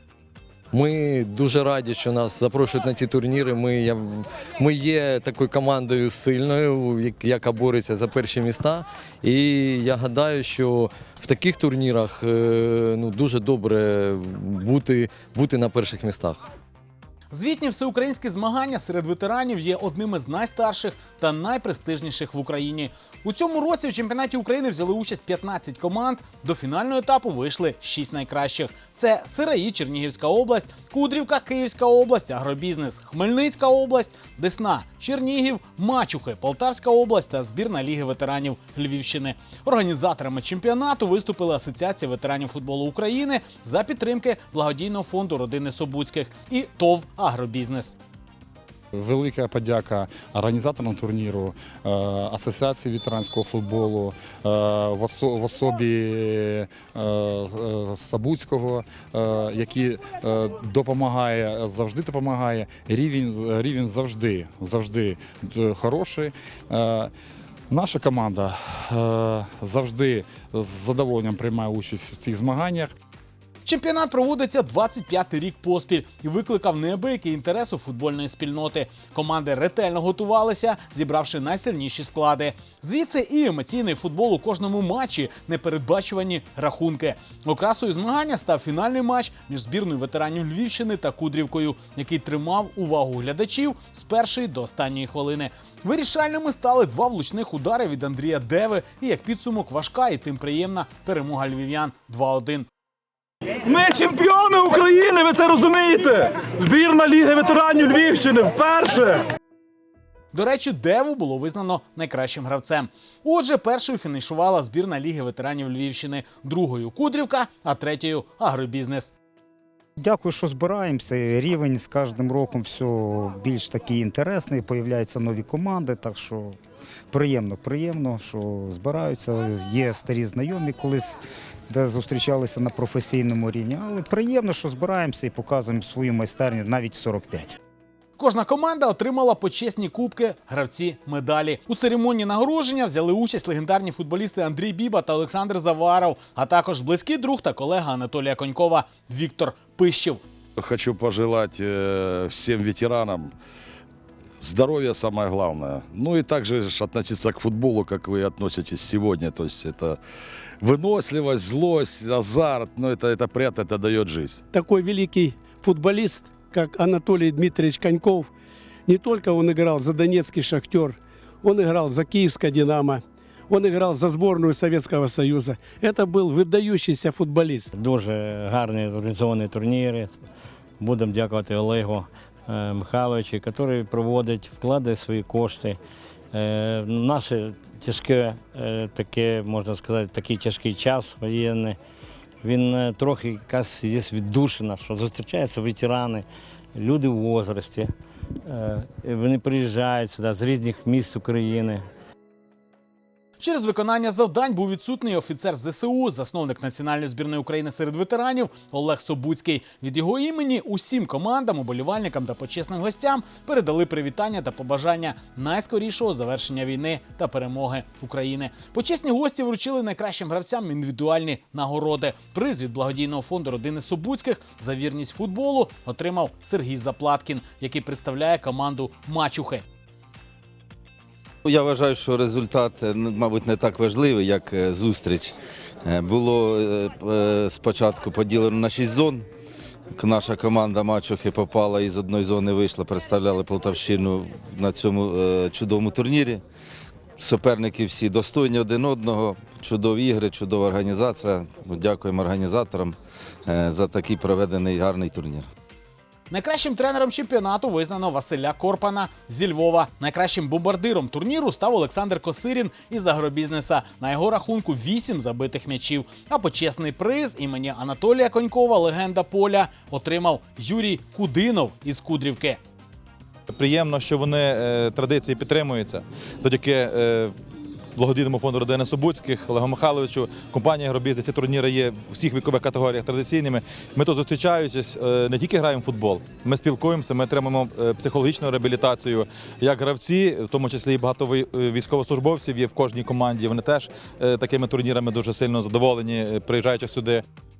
Ми дуже раді, що нас запрошують на ці турніри. Ми, ми є такою командою сильною, яка бореться за перші міста. І я гадаю, що в таких турнірах е, ну, дуже добре бути, бути на перших містах. Звітні всеукраїнські змагання серед ветеранів є одним із найстарших та найпрестижніших в Україні. У цьому році в чемпіонаті України взяли участь 15 команд. До фінального етапу вийшли 6 найкращих: це Сираї, Чернігівська область, Кудрівка, Київська область, Агробізнес, Хмельницька область, Десна, Чернігів, Мачухи, Полтавська область та збірна Ліги ветеранів Львівщини. Організаторами чемпіонату виступила Асоціація ветеранів футболу України за підтримки благодійного фонду родини Собуцьких і ТОВ Агробізнес. Велика подяка організаторам турніру, е, Асоціації ветеранського футболу, е, в особі е, Сабуцького, який допомагає, завжди допомагає. Рівень, рівень завжди, завжди хороший. Наша команда завжди з задоволенням приймає участь в цих змаганнях. Чемпіонат проводиться 25-й рік поспіль і викликав неабиякий інтерес у футбольної спільноти. Команди ретельно готувалися, зібравши найсильніші склади. Звідси і емоційний футбол у кожному матчі, непередбачувані рахунки. Окрасою змагання став фінальний матч між збірною ветеранів Львівщини та Кудрівкою, який тримав увагу глядачів з першої до останньої хвилини. Вирішальними стали два влучних удари від Андрія Деви і як підсумок важка і тим приємна перемога львів'ян 2-1. Ми чемпіони України, ви це розумієте? Збірна Ліги ветеранів Львівщини вперше. До речі, Деву було визнано найкращим гравцем. Отже, першою фінішувала збірна Ліги ветеранів Львівщини, другою Кудрівка, а третьою агробізнес. Дякую, що збираємося. Рівень з кожним роком все більш такий інтересний. Появляються нові команди. Так що приємно, приємно, що збираються. Є старі знайомі колись, де зустрічалися на професійному рівні. Але приємно, що збираємося і показуємо свою майстерність навіть 45. Кожна команда отримала почесні кубки, гравці медалі. У церемонії нагородження взяли участь легендарні футболісти Андрій Біба та Олександр Заваров, а також близький друг та колега Анатолія Конькова Віктор Пищев. Хочу пожелать э, всем ветеранам Здоровье самое главное. Ну и также относиться к футболу, как вы относитесь сегодня. То есть это выносливость, злость, азарт. Ну это, это приятно, это дает жизнь. Такой великий футболист, как Анатолий Дмитриевич Коньков, не только он играл за Донецкий «Шахтер», он играл за Киевское «Динамо», он играл за сборную Советского Союза. Это был выдающийся футболист. Дуже гарные організовані турниры. Будем дякувати Олегу. Е, Михайловичу, який проводить, вкладає свої кошти. Е, Наше тяжке, е, таке, можна сказати, такий тяжкий час воєнний. Він трохи якась є віддушена, що зустрічаються ветерани, люди в возрасті. Вони приїжджають сюди з різних міст України. Через виконання завдань був відсутній офіцер ЗСУ, засновник національної збірної України серед ветеранів Олег Собуцький. Від його імені усім командам, уболівальникам та почесним гостям передали привітання та побажання найскорішого завершення війни та перемоги України. Почесні гості вручили найкращим гравцям індивідуальні нагороди. Приз від благодійного фонду родини Собуцьких за вірність футболу отримав Сергій Заплаткін, який представляє команду Мачухи. Я вважаю, що результат, е, мабуть, не так важливий, як е, зустріч. Е, Було спочатку поділено на шість зон. Наша команда Мачухи попала із одної зони, вийшла, представляли Полтавщину на цьому чудовому турнірі. Суперники всі достойні один одного, чудові ігри, чудова організація. Дякуємо організаторам за такий проведений гарний турнір. Найкращим тренером чемпіонату визнано Василя Корпана зі Львова. Найкращим бомбардиром турніру став Олександр Косирін із агробізнеса. На його рахунку 8 забитих м'ячів. А почесний приз імені Анатолія Конькова, легенда поля, отримав Юрій Кудинов із Кудрівки. Приємно, що вони е, традиції підтримуються завдяки е, благодійному фонду родини Собуцьких, Олегу Михайловичу, компанія «Агробізнес». Ці турніри є в усіх вікових категоріях традиційними. Ми тут зустрічаючись, е, не тільки граємо в футбол, ми спілкуємося, ми отримуємо е, психологічну реабілітацію як гравці, в тому числі і багато е, військовослужбовців є в кожній команді. Вони теж такими турнірами дуже сильно задоволені, приїжджаючи сюди.